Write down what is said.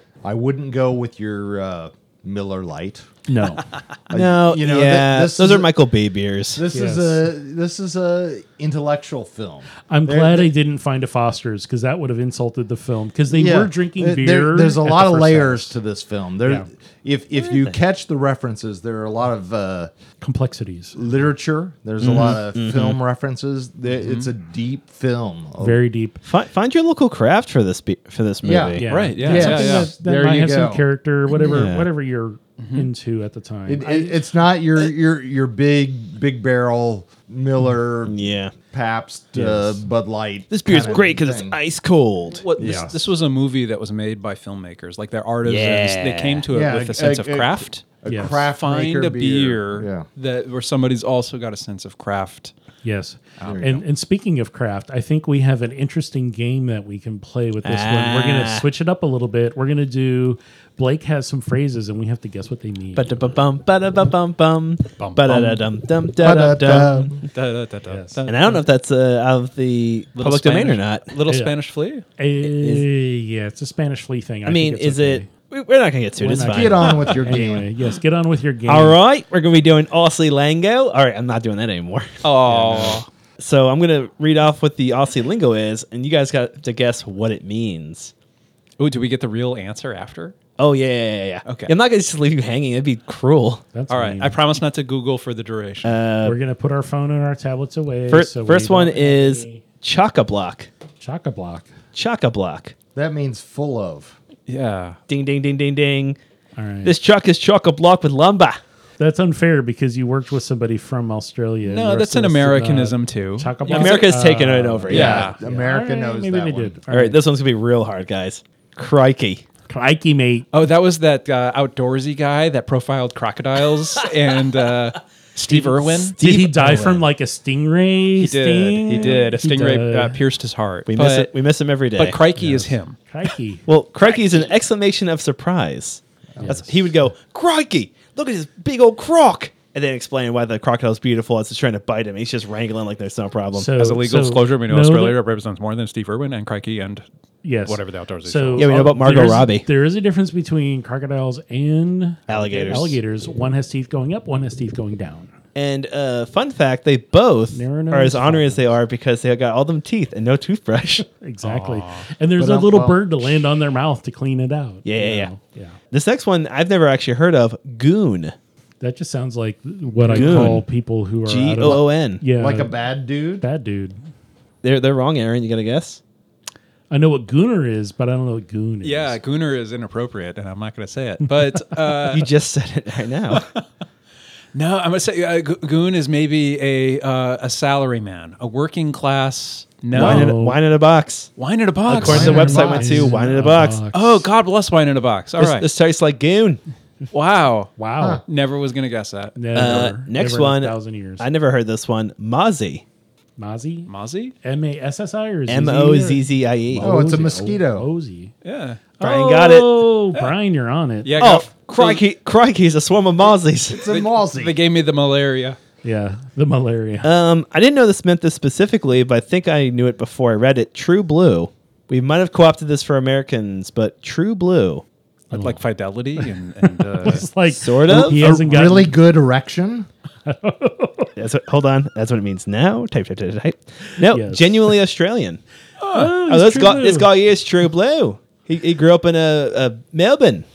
I wouldn't go with your uh, Miller Light. No, no, you know, thi- yeah, this those is are a- Michael Bay beers. This Yes. is a this is a intellectual film. I'm There- glad there- I didn't find a Foster's because that would have insulted the film because they Yeah. were drinking There- beer. there's a at lot the of first layers house. to this film. There, Yeah. if if you catch the references, there are a lot of uh, complexities. literature. There's Mm-hmm. a lot of film references. There, It's a deep film. Very deep. Fi- find your local craft for this be- for this movie. Yeah. Yeah. Right, yeah, It's yeah, something yeah. That, that There might you have some go. Mm-hmm. character, whatever, Yeah. whatever you're into at the time. It, it, it's not your your your big big barrel Miller Mm-hmm. Yeah. Pabst uh, Bud Light. This beer is kinda great because it's thing. ice cold. What, this, Yeah. this was a movie that was made by filmmakers. Like they're artisans. They Yeah. came to it Yeah, with a- a sense a- of a- craft. A Yes. craft Find maker a beer, Yeah. that where somebody's also got a sense of craft. yes. And and speaking of craft, I think we have an interesting game that we can play with this one. We're Ah. gonna switch it up a little bit. We're gonna do. Blake has some phrases, and we have to guess what they mean. Ba-da-ba-bum, ba-da-ba-bum, bum, bum. ba-da-da-dum, dum, da-dum-dum. Ba-da-da. Da, da, da, da, Yes. da. And I don't know if that's uh, out of the Little public domain or Spanish- not. Little Yeah. Spanish flea. Eh, yeah, it's a Spanish flea thing. I mean, is it? we- We're not gonna get to it. We're It's not fine. Get on with your game. Anyway, yes. Get on with your game. All right, we're gonna be doing Aussie Lingo. All right, I'm not doing that anymore. Oh, So I'm gonna read off what the Aussie Lingo is, and you guys got to guess what it means. oh, do we get the real answer after? Oh yeah, yeah, yeah, yeah. Okay. I'm not gonna just leave you hanging. That'd be cruel. That's All right, mean. I promise not to Google for the duration. We're gonna put our phone and our tablets away. First, so we first one don't have is any Chaka Block. Chaka Block. Chaka Block. That means full of. yeah, Ding, ding, ding, ding, ding. All right, This truck is Chaka Block with lumber. that's unfair because you worked with somebody from Australia. and the no, rest that's of an us did not. Americanism too. Chaka Block. America's Uh, taking it over. Yeah. yeah. yeah. America All right, knows Maybe that they one. did. All right, this one's gonna be real hard, guys. Crikey. crikey, mate. Oh, that was that uh, outdoorsy guy that profiled crocodiles and uh, Steve Irwin. Did he Steve die Irwin. from like a stingray? He did. He did. A stingray did. uh, pierced his heart. We but, miss it. We miss him every day. But Crikey is him. Crikey. Well, crikey is an exclamation of surprise. That's, he would go, Crikey, look at this big old croc. And then explain why the crocodile's beautiful as it's just trying to bite him. He's just wrangling like there's no problem. So- As a legal so disclosure, we know no, Australia the- represents more than Steve Irwin and Crikey and yes. whatever the outdoorsy. So Yeah, we know uh, about Margot there's- Robbie. There is a difference between crocodiles and Alligators. Alligators. One has teeth going up. One has teeth going down. and uh, fun fact, they both Narrow are as nose ornery as they are because they got all them teeth and no toothbrush. Exactly. And there's a Ba-dum-bum. little bird to land on their mouth to clean it out. um, Yeah, yeah, know? yeah. this next one I've never actually heard of, Goon. That just sounds like what I Goon. call people who are out G of- O O N. Yeah, Like a bad dude. bad dude. They're, they're wrong, Aaron. You got to guess? I know what gooner is, but I don't know what goon is. yeah, Gooner is inappropriate, and I'm not going to say it. But uh, You just said it right now. no, I'm going to say uh, Go- Goon is maybe a uh, a salary man, a working class. No, wine, wine in in a, No. wine in a box. a, box. According to the Wine in a website, went box. to wine in a box. oh, God bless wine in a box. All This, right, this tastes like Goon. wow, Wow. never was going to guess that. Never, Uh, next never in one, A thousand years. I never heard this one. Mozzie. Mozzie? Mozzie? M A S S I or M O Z Z I E. Oh, it's a mosquito. Mozzie. Yeah, Brian got it. Uh, Oh, Brian, you're on it. yeah. Oh, got- crikey, crikey's a swarm of mozzies. It's a They, Malsey. they gave me the malaria. Yeah. The malaria. Um, I didn't know this meant this specifically, but I think I knew it before I read it. True Blue. We might have co opted this for Americans, but True Blue. Oh. Like fidelity and, and uh, it's like sort of? He a hasn't gotten really good erection. That's what, hold on. That's what it means now. Type, type, type, type, type. No, Yes. genuinely Australian. Oh, Oh, it's this true guy, blue. this guy is True Blue. He, he grew up in a, a Melbourne,